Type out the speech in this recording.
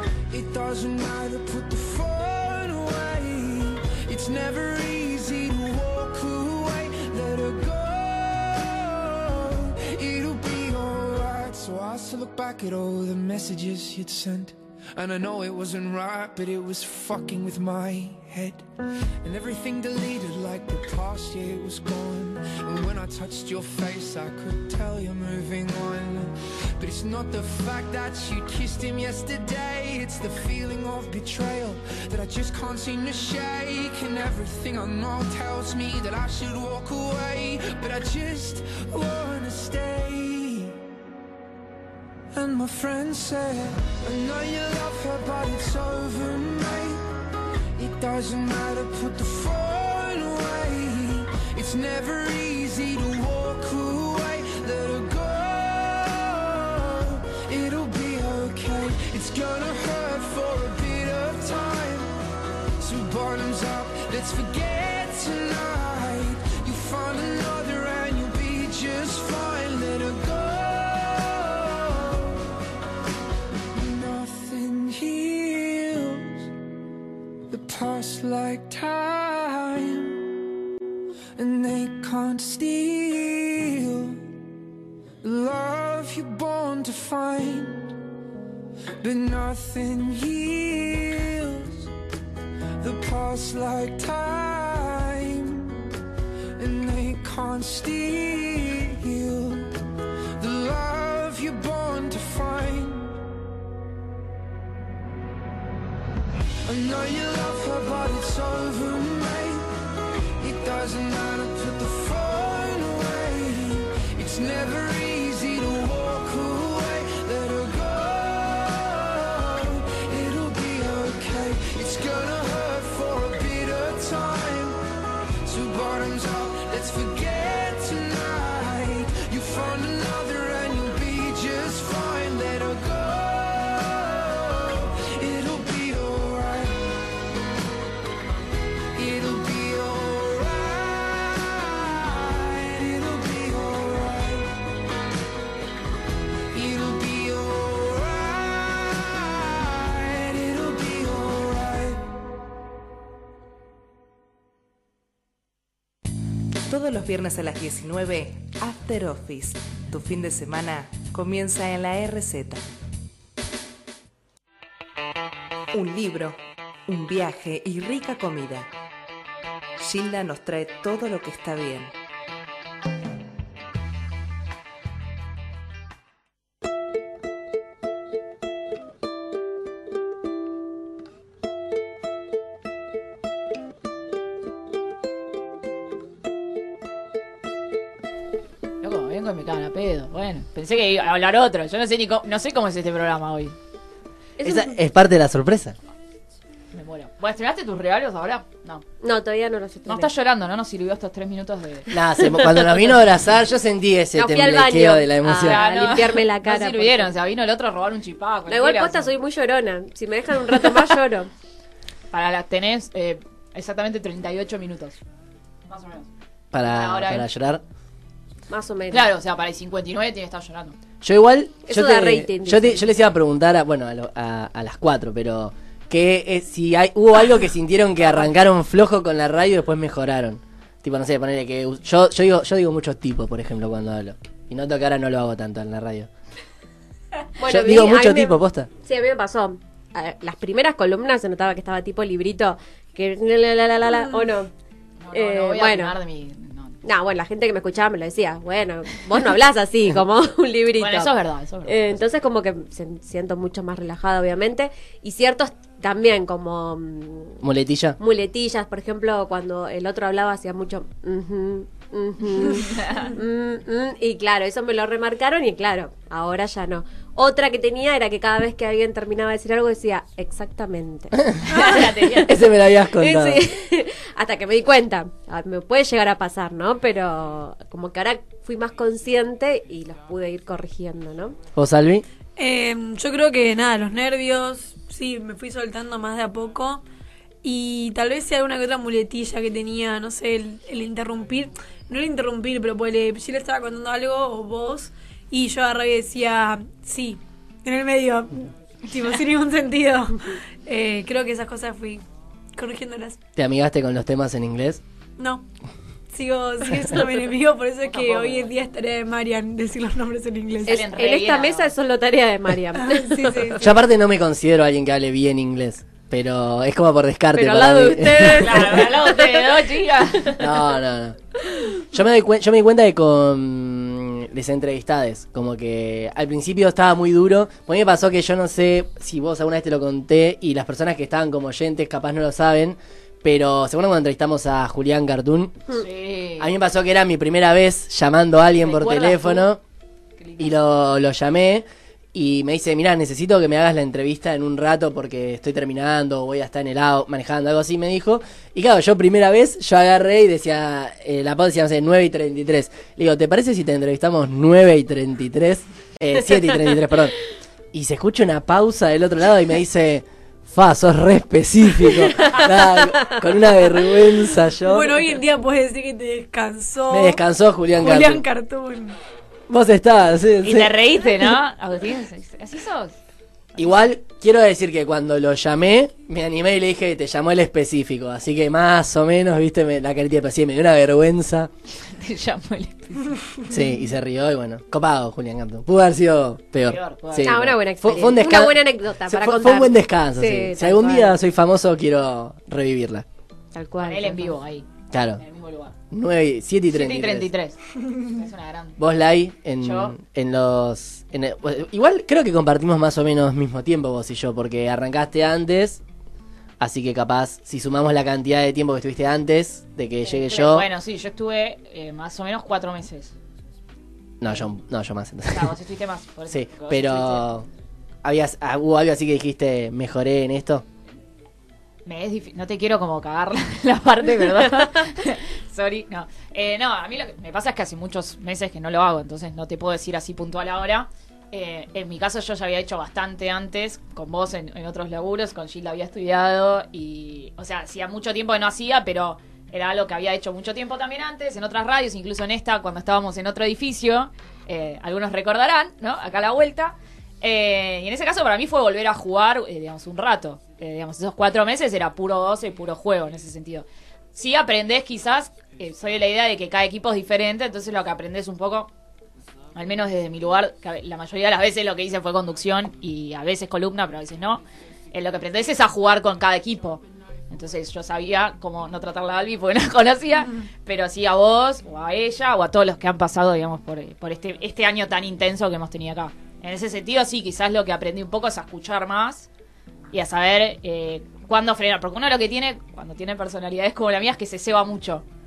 It doesn't matter, put the phone away. It's never easy to walk away. Let her go, it'll be alright. So I still look back at all the messages you'd sent. And I know it wasn't right, but it was fucking with my head. And everything deleted like the past year was gone. And when I touched your face, I could tell you're moving on. But it's not the fact that you kissed him yesterday, it's the feeling of betrayal that I just can't seem to shake. And everything I know tells me that I should walk away, but I just wanna stay. And my friend said, I know you love her, but it's over, mate. It doesn't matter, put the phone away. It's never easy to walk away. Let her go, it'll be okay. It's gonna hurt for a bit of time. So, bottoms up, let's forget tonight. You'll find another and you'll be just fine. Let her go. Nothing heals the past like time, and they can't steal the love you're born to find. But nothing heals the past like time, and they can't steal the love you're born to find. I know you love her, but it's over, mate. It doesn't matter, put the phone away. It's never easy to walk away. Let her go, it'll be okay. It's gonna hurt for a bit of time. So, bottoms up, let's forget tonight. You find another and you'll be just fine. Let her go, it'll be alright. It'll be alright. It'll be alright. It'll be alright. It'll be alright. Todos los viernes a las 19, After Office. Tu fin de semana comienza en la RZ. Un libro, un viaje y rica comida. Gilda nos trae todo lo que está bien. Loco, vengo en mi cana, pedo. Bueno, pensé que iba a hablar otro. Yo no sé ni cómo, no sé cómo es este programa hoy. Esa es parte de la sorpresa. Me muero. Bueno, ¿estrenaste tus regalos ahora? No. No, todavía no los estoy. No estás llorando, ¿no? Nos sirvió estos tres minutos de. Nada, se- cuando nos vino a abrazar, yo sentí ese No, fui al temblequeo baño. de la emoción. Ah. no. limpiarme la cara, No por sirvieron, o sea, vino el otro a robar un chipaco. No, igual posta soy muy llorona. Si me dejan un rato más lloro. Para las tenés eh, exactamente 38 minutos. Más o menos. Para, Ahora, para eh. llorar. Más o menos. Claro, o sea, para el 59 tiene que estar llorando. Yo igual. Eso yo, da te- rating, yo, te- dicen. yo les iba a preguntar, a, bueno, a, lo- a- a las cuatro, pero. que eh, si hay, hubo algo que sintieron que arrancaron flojo con la radio y después mejoraron? Tipo, no sé, ponerle que. Yo, yo, digo, yo digo muchos tipos, por ejemplo, cuando hablo. Y noto que ahora no lo hago tanto en la radio. Bueno, yo vi- digo a mí mucho me- tipo, posta. Sí, a mí me pasó. A- Las primeras columnas se notaba que estaba tipo librito. Que. la, la, la, la, la, o no. No, no, Eh, no voy a bueno. opinar de mi. no. No, bueno, la gente que me escuchaba me lo decía. Bueno, vos no hablás así, como un librito. Bueno, eso es verdad, eso es verdad. Eh, entonces como que se- siento mucho más relajada, obviamente. Y ciertos también como mm, Muletilla. muletillas, por ejemplo, cuando el otro hablaba hacía mucho... "Ujú", Ujú. Mm, mm, y claro, eso me lo remarcaron y claro, ahora ya no. Otra que tenía era que cada vez que alguien terminaba de decir algo decía, exactamente. La tenía. Ese me lo habías contado. Sí. Hasta que me di cuenta. Ah, Me puede llegar a pasar, ¿no? Pero como que ahora fui más consciente y los pude ir corrigiendo, ¿no? ¿Vos, Albi? Eh, yo creo que nada, los nervios, sí, me fui soltando más de a poco. Y tal vez sea alguna que otra muletilla que tenía, no sé, el, el interrumpir. No el interrumpir, pero ponele, yo le estaba contando algo o vos. Y yo agarré y decía, sí, en el medio, tipo, sin ningún sentido. Eh, creo que esas cosas fui corrigiéndolas. ¿Te amigaste con los temas en inglés? No, sigo, sigo siendo mi enemigo, por eso es que hoy en día es tarea de Marian decir los nombres en inglés. Es- Ellen en Rey esta era- mesa es solo tarea de Mariam. Ah, sí, sí, sí. Yo aparte no me considero alguien que hable bien inglés, pero es como por descarte Pero al para lado de mí. ustedes. Claro, me habló usted de dos chicas. No, no, no. Yo me, doy cuen- yo me di cuenta que con las entrevistades, como que al principio estaba muy duro. A mí me pasó que yo no sé si vos alguna vez te lo conté y las personas que estaban como oyentes capaz no lo saben, pero según cuando entrevistamos a Julián Cartoon, Sí. a mí me pasó que era mi primera vez llamando a alguien por ¿Recuerdas teléfono Qué lindo. y lo, lo llamé. Y me dice, mirá, necesito que me hagas la entrevista en un rato porque estoy terminando, voy a estar en el auto, manejando, algo así, me dijo. Y claro, yo primera vez, yo agarré y decía, eh, la pausa decía, no sé, 9 y 33. Le digo, ¿te parece si te entrevistamos 9 y 33? Eh, 7 y 33, perdón. Y se escucha una pausa del otro lado y me dice, fa, sos re específico. Nada, con una vergüenza yo. Bueno, hoy en día puedes decir que te descansó. Me descansó Julián, Julián Julián Cartoon. Vos estabas, sí, Y sí. te reíste, ¿no? Agustín, así sos. Igual quiero decir que cuando lo llamé, me animé y le dije, te llamó el específico. Así que más o menos, viste, me- la carita pero sí, me dio una vergüenza. Te llamo el especial. Sí, y se rió y bueno, copado Julián Cantón. Pudo haber sido peor. Peor, pudo Sí, haber. Ah, pero una buena fue- fue un experiencia. descan- Una buena anécdota Sí, para fue, contar. fue un buen descanso, sí. Sí, Si tal algún día cual. soy famoso, quiero revivirla. Tal cual. Con él en vivo ahí, Claro. en el mismo lugar. 9, 7 Ah. y 7 y 33. 33. Es una gran. Vos, Lai, en, Yo. en los... en el- bueno, igual creo que compartimos más o menos mismo tiempo vos y yo, porque arrancaste antes, así que capaz, si sumamos la cantidad de tiempo que estuviste antes, de que llegue Tres. yo... Bueno, sí, yo estuve eh, más o menos cuatro meses. No, yo, no, yo más. entonces. Claro, vos estuviste más. Por eso, sí, porque vos estuviste- pero... Habías, ah, ¿Hubo algo así que dijiste, mejoré en esto? Me es difí- No te quiero como cagar la, la parte, ¿verdad? Sorry, no. Eh, no, a mí lo que me pasa es que hace muchos meses que no lo hago, entonces no te puedo decir así puntual ahora. Eh, en mi caso yo ya había hecho bastante antes, con vos en, en otros laburos, con Gil había estudiado y, o sea, hacía mucho tiempo que no hacía, pero era algo que había hecho mucho tiempo también antes, en otras radios, incluso en esta, cuando estábamos en otro edificio, eh, algunos recordarán, ¿no? Acá a la vuelta. Eh, y en ese caso para mí fue volver a jugar, eh, digamos, un rato. Eh, digamos, esos cuatro meses era puro 12 y puro juego en ese sentido. Si aprendés quizás, eh, soy de la idea de que cada equipo es diferente, entonces lo que aprendés un poco, al menos desde mi lugar, que a ve- la mayoría de las veces lo que hice fue conducción y a veces columna, pero a veces no. Eh, lo que aprendés es a jugar con cada equipo. Entonces yo sabía cómo no tratarla a Albi porque no la conocía, pero sí a vos o a ella o a todos los que han pasado, digamos, por, por este, este año tan intenso que hemos tenido acá. En ese sentido, sí, quizás lo que aprendí un poco es a escuchar más y a saber eh, cuándo frenar. Porque uno lo que tiene, cuando tiene personalidades como la mía, es que se ceba mucho.